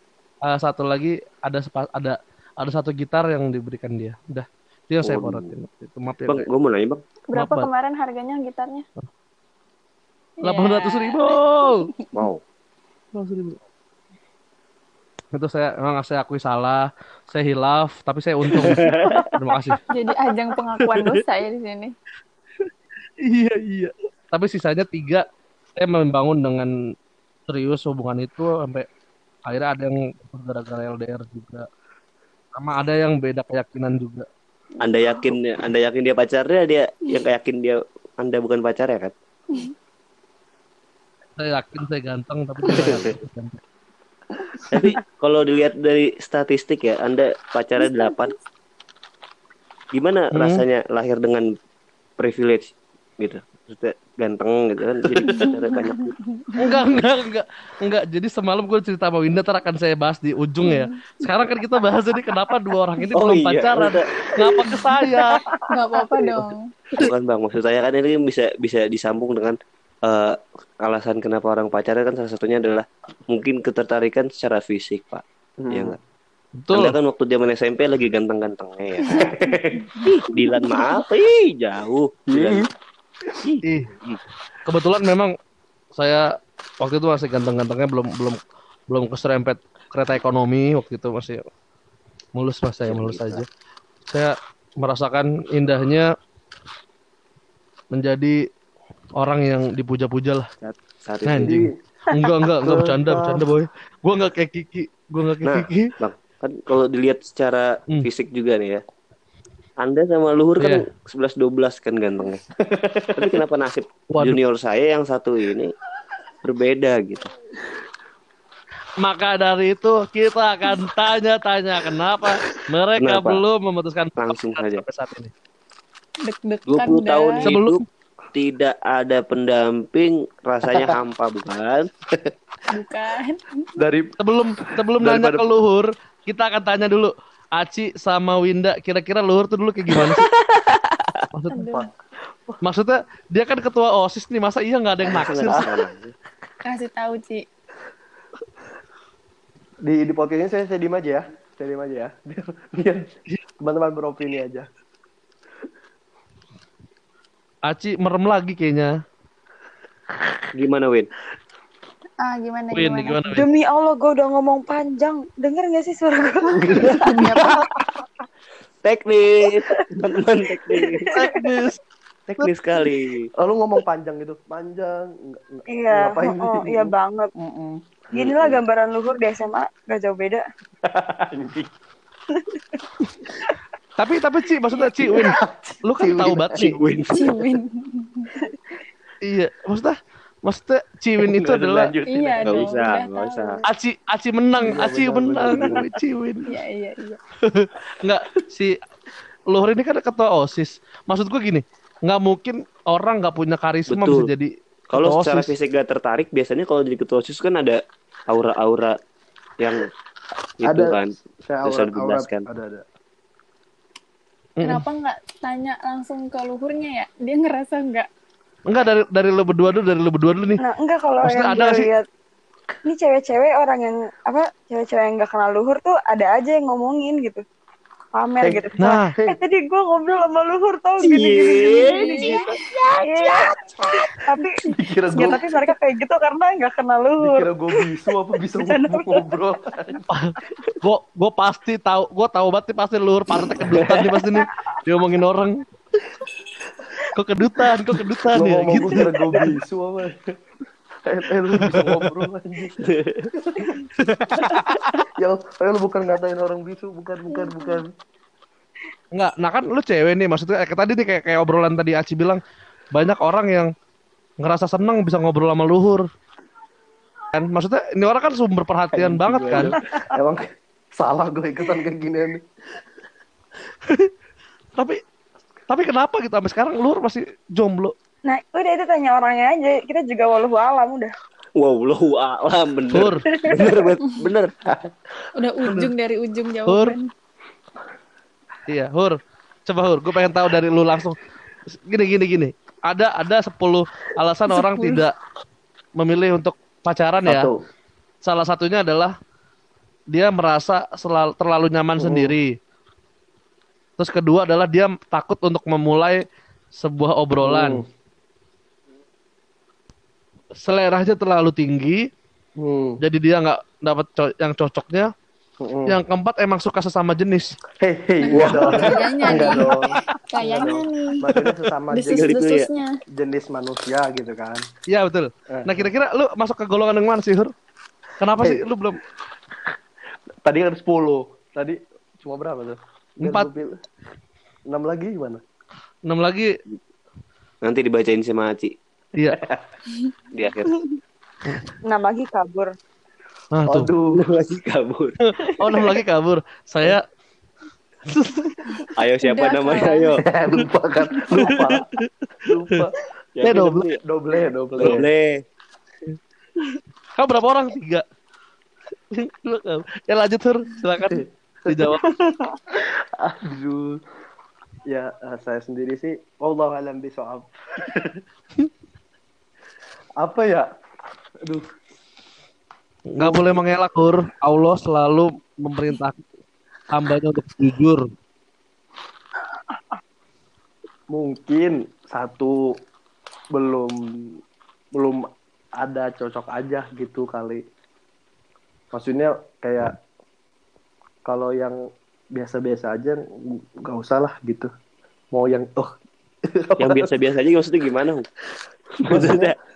eh, satu lagi ada sepa- ada ada satu gitar yang diberikan dia udah itu yang saya Oh. porotin waktu itu maaf ya Bang, gue mau nanya bang. Berapa Maaf, kemarin harganya gitarnya? delapan ratus ribu Wow. 800 ribu itu saya memang saya akui salah saya hilaf tapi saya untung terima kasih Jadi ajang pengakuan dosa ya di sini. iya iya tapi sisanya tiga saya membangun dengan serius hubungan itu sampai akhirnya ada yang gara-gara LDR juga sama ada yang beda keyakinan juga Anda yakin Anda yakin dia pacarnya dia yang yakin dia Anda bukan pacarnya kan? saya yakin saya ganteng tapi saya ganteng. Tapi kalau dilihat dari statistik ya, Anda pacarnya 8. Gimana Hmm. rasanya lahir dengan privilege gitu? Maksudnya ganteng gitu kan jadi pacarnya banyak. enggak enggak enggak enggak jadi semalam gue cerita sama Winda ntar akan saya bahas di ujung ya sekarang kan kita bahas ini kenapa dua orang ini Oh belum iya, pacaran udah. ngapa ke saya Nggak apa-apa dong. Bukan Bang, maksud saya kan ini bisa bisa disambung dengan eh, alasan kenapa orang pacaran kan salah satunya adalah mungkin ketertarikan secara fisik, Pak. Hmm. Iya nggak? betul Anda kan waktu zaman SMP lagi ganteng-gantengnya ya. Ih, Dilan maaf, ih jauh. Dilan. Ih, kebetulan memang saya waktu itu masih ganteng-gantengnya belum belum belum keserempet kereta ekonomi waktu itu masih mulus mas saya mulus aja. Saya merasakan indahnya menjadi orang yang dipuja-puja lah. Saat, saat Nah, itu. anjing. Enggak enggak enggak bercanda bercanda boy. Gua enggak kayak Kiki, gua enggak kayak Nah. Kiki. Bang, kan kalau dilihat secara Hmm. fisik juga nih ya. Anda sama Luhur kan Iya. 11 12 kan gantengnya. Tapi kenapa nasib Waduh. junior saya yang satu ini berbeda gitu? Maka dari itu kita akan tanya-tanya kenapa mereka Kenapa? belum memutuskan Langsung saja. saat ini. Deg-degan 20 tahun. Sebelum- hidup tidak ada pendamping rasanya hampa bukan? Bukan. Dari Sebelum sebelum nanya Daripada- ke Luhur, kita akan tanya dulu Aci sama Winda, kira-kira Luhur tuh dulu kayak gimana sih? Maksudnya, Aduh. maksudnya dia kan ketua OSIS nih, masa iya nggak ada yang naksir? sih? Kasih tahu, Ci. di di podcast ini saya saya diem aja ya. Saya diem aja ya. Biar, biar teman-teman beropini aja. Aci merem lagi kayaknya. Gimana Win? Ah, gimana Win, gimana? gimana Win? Demi Allah gue udah ngomong panjang. Dengar gak sih suara gue? Teknis, teman-teman teknis, Teknis. teknis sekali. Oh, lu ngomong panjang gitu. Panjang. Enggak. Iya, Ngapain oh, sih? iya banget. Mm-mm. Gini lah gambaran luhur di SMA, gak jauh beda. Tapi tapi Ci, maksudnya Ci Win, lu kan tahu banget nih. Win. Ciwin. Iya, maksudnya maksudnya Ciwin itu ada adalah lanjut. Iya Nggak dong. usah, udah nggak tahu. usah. Aci Aci menang, Iya, Aci benar, menang, Ciwin. Iya iya iya. Nggak si Luhur ini kan ketua OSIS. Maksud gua gini, nggak mungkin orang nggak punya karisma Betul. bisa jadi Kalau ketua secara fisik gak tertarik, biasanya kalau jadi ketua OSIS kan ada aura-aura yang itu Ada. kan. Bisa aurat, aurat. dijelaskan. Ada ada. Kenapa nggak tanya langsung ke luhurnya ya? Dia ngerasa nggak? Enggak dari dari lu berdua dulu, dari lu berdua dulu nih. Nah, enggak kalau Maksudnya yang ada nggak sih? lihat ini cewek-cewek orang yang apa cewek-cewek yang gak kenal luhur tuh ada aja yang ngomongin gitu pamer Eh, gitu Nah, eh tadi gue ngobrol sama luhur tau gini gini gini gini, gini. Iya. tapi Dikira ya gue tapi mereka kayak gitu karena nggak kenal luhur dikira gue bisu apa bisa ngobrol. gua gua pasti tahu, gua tahu banget nih pasti Luhur partai kedutan nih pasti nih diomongin orang. Kok kedutan, kok kedutan ya gitu. gue kira gue bisu apa. Eh, eh lu bisa ngobrol anjing. ya, eh, lu bukan ngatain orang bisu, bukan, bukan, bukan. Enggak, nah kan lu cewek nih maksudnya kayak tadi nih kayak kayak obrolan tadi Aci bilang banyak orang yang ngerasa senang bisa ngobrol sama Luhur. Kan maksudnya ini orang kan sumber perhatian banget kan. Emang salah gue ikutan kayak ginian nih. Tapi tapi kenapa gitu sampai sekarang Luhur masih jomblo? Nah udah itu tanya orangnya aja kita juga walau alam udah Wow, lo alam bener. Hur, Bener, bet- bener. Udah ujung dari ujung jawaban. iya, Hur. Coba Hur, gue pengen tahu dari lu langsung. Gini gini gini. Ada ada 10 alasan orang 10. tidak memilih untuk pacaran ya. Satu. Salah satunya adalah dia merasa selal- terlalu nyaman Oh. sendiri. Terus kedua adalah dia takut untuk memulai sebuah obrolan. Hmm. Seleranya terlalu tinggi, Hmm. jadi dia nggak dapat co- yang cocoknya. Hmm. Yang keempat emang suka sesama jenis. Hei, hei, enggak dong. Kayaknya nih. dong. Kayaknya nih. Maksudnya sesama jenis, Desus-desusnya. jenis manusia gitu kan. Iya betul. Eh. Nah kira-kira lu masuk ke golongan yang mana sih Hur? Kenapa sih Eh. lu belum? Tadi kan 10. Tadi cuma berapa tuh? Empat. Enam lagi gimana? Enam lagi. Nanti dibacain sama Aci Iya. di akhir. enam lagi kabur Nah tuh. Aduh. Lagi kabur. Oh enam lagi kabur. Saya Ayo siapa Udah, namanya? kawan. Ayo. lupa kan? Lupa. Lupa. Eh, double. Doble, doble. Doble. Kamu berapa orang? Tiga. Lu kamu. ya lanjut Hur, silakan dijawab. Aduh. Ya, eh, saya sendiri sih Allah alam bisawab. Apa ya? Aduh. Nggak boleh mengelak Hur. Allah selalu memerintah hambanya untuk jujur. Mungkin satu belum belum ada cocok aja gitu kali. Maksudnya kayak kalau yang biasa-biasa aja nggak usah lah gitu. Mau yang oh Yang biasa-biasa aja maksudnya gimana? Maksudnya